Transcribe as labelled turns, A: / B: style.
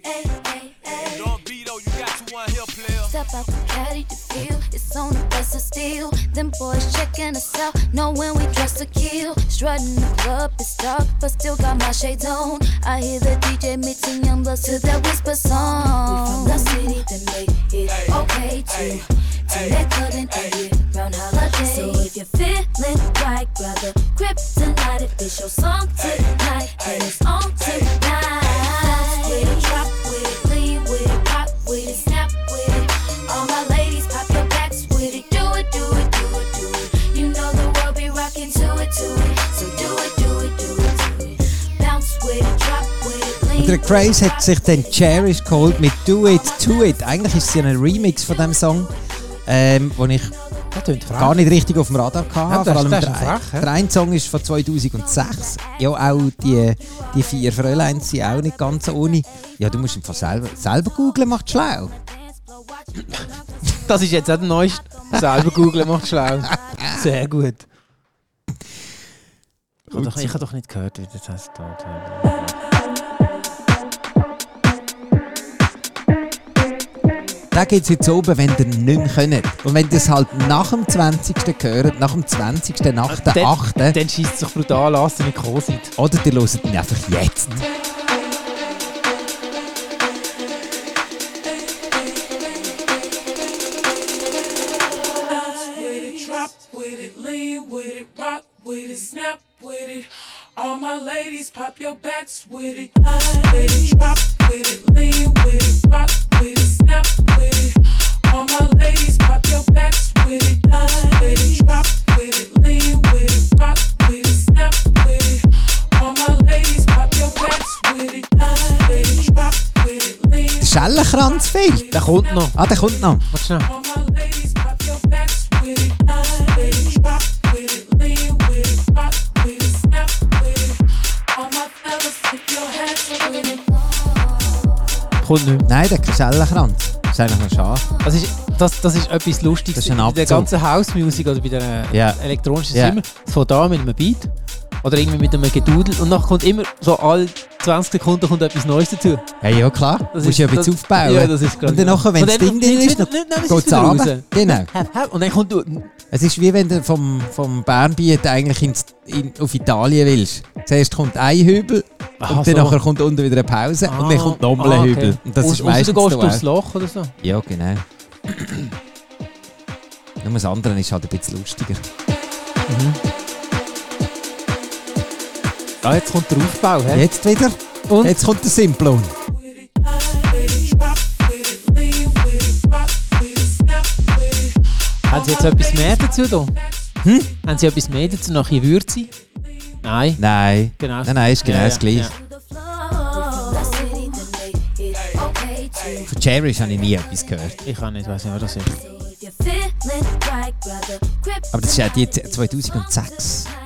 A: Don't be though, you got to one here, player.
B: Step out the caddy to feel it's on the bus of steel. Them boys checking us out, knowing we dress to kill. Strutting the club, it's dark, but still got my shades on. I hear the DJ mixing young bloods to that whisper song. We from the city that make it okay to connect cutting and year round holiday. So if you're feeling right, brother, kryptonite, if it's your song tonight, and it's on tonight. With it, drop with it, leave with it, pop with it, snap with it. All my ladies, pop your backs with it. Do it, do it, do it, do it. You know the world be rocking to it, to it. So do it, do it, do it, do it. Bounce with it, drop with it, lean
C: Und der
B: with it,
C: Craze hat
B: pop
C: sich
B: with
C: dann
B: it.
C: Cherish geholt mit Do It, To It. Eigentlich ist es ja ein Remix von dem Song, ähm, den ich
D: Das tönt frech.
C: gar nicht richtig auf dem Radar hatte.
D: Ja, das-
C: Vor allem
D: das ist
C: der,
D: frech, hä?
C: der eine Song ist von 2006. Ja, auch die, die vier Fräulein sind auch nicht ganz ohne. Ja, du musst ihn von selber, selber googlen, macht schlau.
D: Das ist jetzt auch der neueste. Selber googeln macht schlau. Sehr gut. Ich habe doch, ich habe doch nicht gehört, wie das heißt.
C: Da geht es jetzt oben, wenn ihr nicht mehr könnt. Und wenn ihr es halt nach dem 20. hört, nach dem 20. nach
D: Äh,
C: der 8.
D: Dann schießt sich brutal an, dass ihr nicht gekommen seid.
C: Oder ihr hört ihn einfach jetzt.
E: with it, drop with it, lean with it, rock with it, snap with it. All my ladies, pop your backs with it. Slide With it, drop with it, lean with it, rock with it, snap with it. All my ladies, pop your backs with it. Slide With it, drop with it, lean with it, rock with it, snap with it. All my ladies, pop your backs with it. Slide With it, drop with it, lean.
C: Der Schellenkranz fehlt.
D: Der kommt noch.
C: Ah, der kommt noch.
D: Warte schnell.
E: All my ladies, pop your backs with it. Slide with it, drop with it, lean with it, rock with it, snap with it. All my fellas, take your hats off with it.
D: Kommt nicht.
C: Nein, der hat keinen Schellenkranz. Das ist eigentlich noch schade.
D: Das ist, Also das, das ist etwas Lustiges.
C: Das ist ein
D: bei der
C: Abzug.
D: ganzen House Music oder bei der
C: Ja.
D: elektronischen
C: Ja.
D: Zimmer. Es fängt an mit einem Beat oder irgendwie mit einem Gedudel und dann kommt immer so alle 20 Sekunden kommt etwas Neues dazu.
C: Ja, ja, klar.
D: Das
C: musst
D: ist-
C: du ja etwas
D: das-
C: aufbauen.
D: Ja, das ist klar.
C: Und dann, nachher, wenn
D: Und
C: das
D: dann
C: Ding drin
D: nimmt's
C: ist,
D: wieder- nein, nein, es
C: geht
D: ist
C: es
D: wieder
C: runter.
D: raus.
C: Genau.
D: Und dann kommt du.
C: Es ist wie wenn du vom, vom Bernbiet eigentlich ins, in, auf Italien willst. Zuerst kommt ein Hübel
D: Aha,
C: und dann
D: so.
C: nachher kommt unten wieder eine Pause und dann kommt nochmal
D: Ah,
C: ein
D: okay.
C: Hübel. Und das
D: Aus-
C: ist
D: ausser
C: meistens
D: du gehst
C: so
D: durchs
C: auch.
D: Loch oder so.
C: Ja, genau. Nur das andere ist halt ein bisschen lustiger.
D: Ah, jetzt kommt der Aufbau. hä?
C: Jetzt wieder.
D: Und?
C: Jetzt kommt der Simplon.
E: with it, live with it, drop with it, lean with it, rock with it, snap with it.
D: Haben Sie jetzt etwas mehr dazu? Da?
C: Hm?
D: Haben Sie etwas mehr dazu? Noch ein bisschen Würze? Nein.
C: Nein.
D: Genau.
C: Nein, nein, ist genau
D: Ja, ja,
C: das Gleiche.
D: ja.
C: Von Cherish habe ich nie etwas gehört.
D: Ich kann nicht, weiß nicht, was das ist.
C: Aber das ist ja die 2006.